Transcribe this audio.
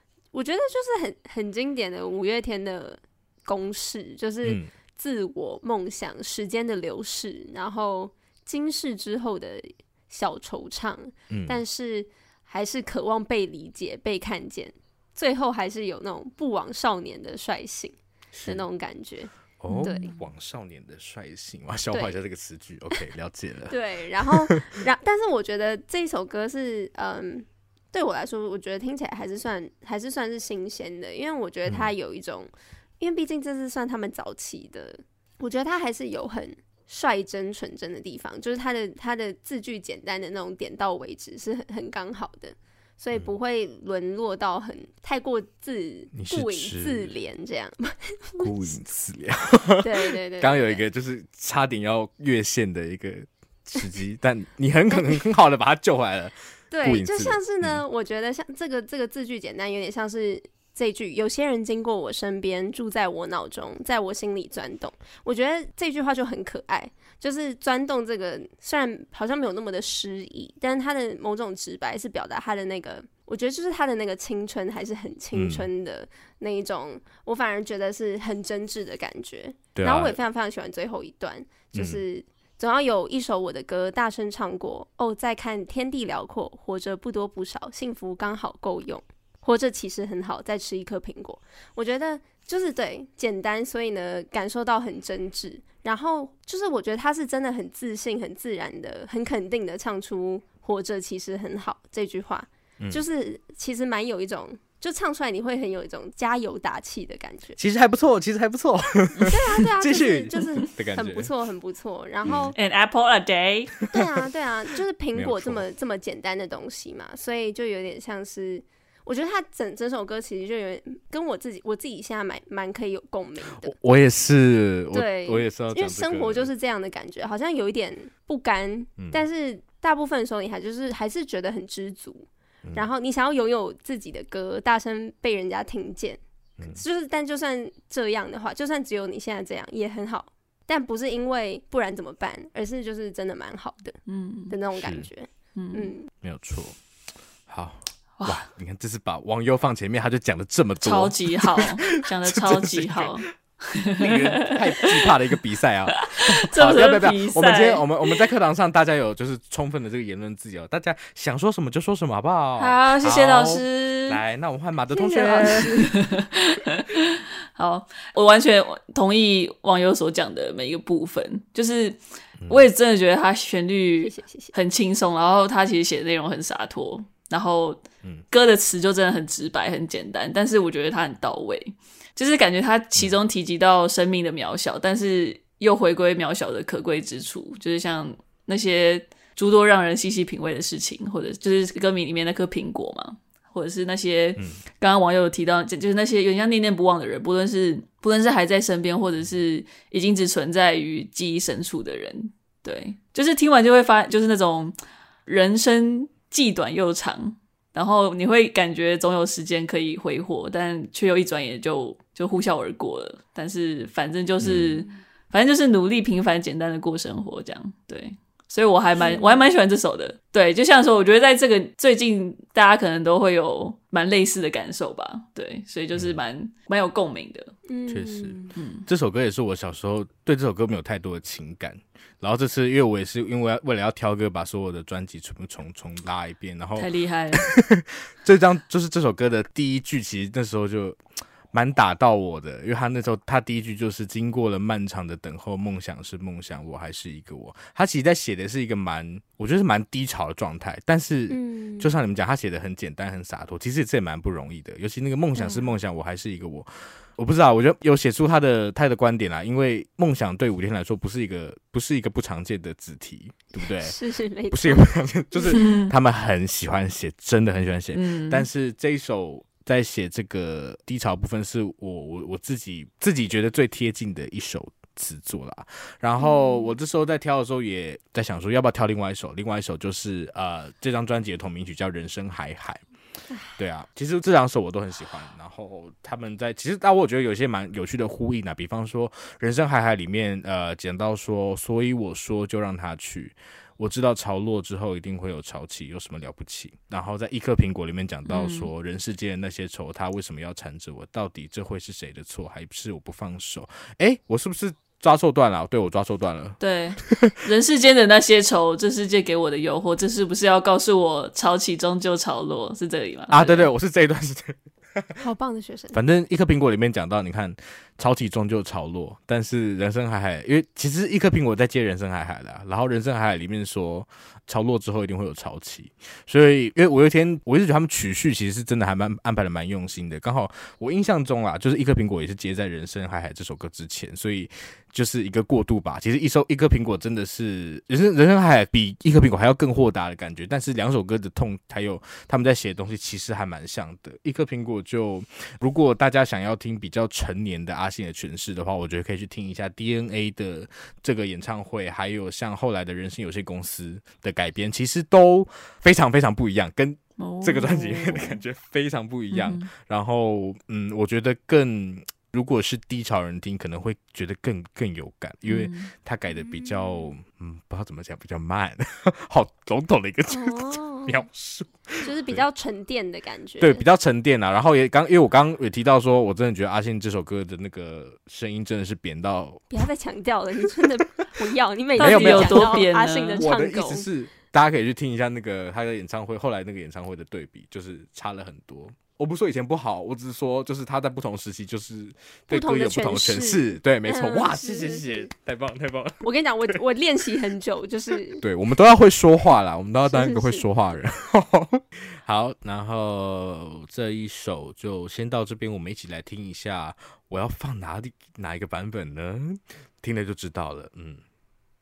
我觉得就是很很经典的五月天的公式，就是自我梦想、时间的流逝，然后惊世之后的小惆怅，嗯，但是。还是渴望被理解、被看见，最后还是有那种不枉少年的率性的那种感觉。哦，枉少年的率性，我要消化一下这个词句。OK，了解了。对，然后，然，但是我觉得这一首歌是，嗯，对我来说，我觉得听起来还是算，还是算是新鲜的，因为我觉得它有一种，嗯、因为毕竟这是算他们早期的，我觉得它还是有很。率真纯真的地方，就是他的他的字句简单的那种点到为止是很很刚好的，所以不会沦落到很太过自顾影自怜这样。顾影自怜，对对对，对。刚刚有一个就是差点要越线的一个时机，但你很可能很好的把他救回来了。对，就像是呢，嗯、我觉得像这个这个字句简单，有点像是。这句有些人经过我身边，住在我脑中，在我心里钻动。我觉得这句话就很可爱，就是钻动这个，虽然好像没有那么的诗意，但是他的某种直白是表达他的那个，我觉得就是他的那个青春还是很青春的那一种，嗯、我反而觉得是很真挚的感觉。对啊、然后我也非常非常喜欢最后一段，就是总要有一首我的歌大声唱过。哦，再看天地辽阔，活着不多不少，幸福刚好够用。活着其实很好，再吃一颗苹果。我觉得就是对简单，所以呢感受到很真挚。然后就是我觉得他是真的很自信、很自然的、很肯定的唱出“活着其实很好”这句话，嗯、就是其实蛮有一种，就唱出来你会很有一种加油打气的感觉。其实还不错，其实还不错。对啊，对啊，继续就是很不错，很不错。然后、嗯、An apple a day。对啊，对啊，就是苹果这么这么简单的东西嘛，所以就有点像是。我觉得他整整首歌其实就有点跟我自己，我自己现在蛮蛮可以有共鸣的。我，我也是，对，我也是因为生活就是这样的感觉，好像有一点不甘，嗯、但是大部分的时候你还就是还是觉得很知足。嗯、然后你想要拥有自己的歌，大声被人家听见，嗯、就是但就算这样的话，就算只有你现在这样也很好，但不是因为不然怎么办，而是就是真的蛮好的，嗯的那种感觉，嗯嗯，没有错，好。哇！你看，这是把网友放前面，他就讲了这么多，超级好，讲的超级好。令人太惧怕的一个比赛啊！好不要不要！不要我们今天我们我们在课堂上，大家有就是充分的这个言论自由，大家想说什么就说什么，好不好？好，谢谢老师。来，那我们换马德同学。好，我完全同意网友所讲的每一个部分，就是我也真的觉得他旋律很轻松，然后他其实写的内容很洒脱，然后歌的词就真的很直白、很简单，但是我觉得他很到位。就是感觉他其中提及到生命的渺小，但是又回归渺小的可贵之处，就是像那些诸多让人细细品味的事情，或者就是歌名里面那颗苹果嘛，或者是那些刚刚网友提到，就是那些有点像念念不忘的人，不论是不论是还在身边，或者是已经只存在于记忆深处的人，对，就是听完就会发，就是那种人生既短又长。然后你会感觉总有时间可以挥霍，但却又一转眼就就呼啸而过了。但是反正就是，嗯、反正就是努力、平凡、简单的过生活，这样对。所以我还蛮我还蛮喜欢这首的。对，就像说，我觉得在这个最近，大家可能都会有蛮类似的感受吧。对，所以就是蛮、嗯、蛮有共鸣的。嗯，确实，嗯，这首歌也是我小时候对这首歌没有太多的情感。然后这次，因为我也是因为为了要挑歌，把所有的专辑全部重重拉一遍。然后太厉害了！这张就是这首歌的第一句，其实那时候就蛮打到我的，因为他那时候他第一句就是经过了漫长的等候，梦想是梦想，我还是一个我。他其实在写的是一个蛮，我觉得是蛮低潮的状态。但是，就像你们讲，他写的很简单，很洒脱。其实这也蛮不容易的，尤其那个梦想是梦想，我还是一个我。我不知道，我觉得有写出他的他的观点啦，因为梦想对五天来说不是一个不是一个不常见的子题，对不对？是是没错，不是一个不常见，就是他们很喜欢写，真的很喜欢写。嗯，但是这一首在写这个低潮部分，是我我我自己自己觉得最贴近的一首词作啦。然后我这时候在挑的时候，也在想说要不要挑另外一首，另外一首就是呃这张专辑的同名曲叫《人生海海》。对啊，其实这两首我都很喜欢。然后他们在其实，但我觉得有些蛮有趣的呼应啊。比方说《人生海海》里面，呃，讲到说，所以我说就让他去。我知道潮落之后一定会有潮起，有什么了不起？然后在一颗苹果里面讲到说，人世间那些愁，他为什么要缠着我？到底这会是谁的错，还是我不放手？诶，我是不是？抓错段了，对，我抓错段了。对，人世间的那些愁，这世界给我的诱惑，这是不是要告诉我潮起终究潮落？是这里吗？啊，对对，我是这一段是这。好棒的学生。反正一颗苹果里面讲到，你看潮起终究潮落，但是人生海海，因为其实一颗苹果在接人生海海的，然后人生海海里面说。潮落之后一定会有潮起，所以因为五月天，我一直觉得他们曲序其实是真的还蛮安排的蛮用心的。刚好我印象中啊，就是一颗苹果也是接在《人生海海》这首歌之前，所以就是一个过渡吧。其实一首一颗苹果真的是人生人生海海比一颗苹果还要更豁达的感觉，但是两首歌的痛还有他们在写的东西其实还蛮像的。一颗苹果就如果大家想要听比较成年的阿信的诠释的话，我觉得可以去听一下 DNA 的这个演唱会，还有像后来的人生有限公司的。改编其实都非常非常不一样，跟这个专辑的感觉非常不一样。Oh. 然后，嗯，我觉得更如果是低潮人听，可能会觉得更更有感，因为他改的比较，嗯，不知道怎么讲，比较慢，好笼统的一个描述，oh. 就是比较沉淀的感觉。对，比较沉淀啊。然后也刚，因为我刚刚也提到说，我真的觉得阿信这首歌的那个声音真的是扁到，不要再强调了，你真的。不要，你每次 有多扁阿信的唱我的意思是，大家可以去听一下那个他的演唱会，后来那个演唱会的对比，就是差了很多。我不说以前不好，我只是说，就是他在不同时期，就是对歌有不同的诠释。对，没错。哇，谢谢谢谢，太棒太棒了。我跟你讲，我我练习很久，就是 对，我们都要会说话啦，我们都要当一个会说话的人。好，然后这一首就先到这边，我们一起来听一下。我要放哪里哪一个版本呢？听了就知道了。嗯，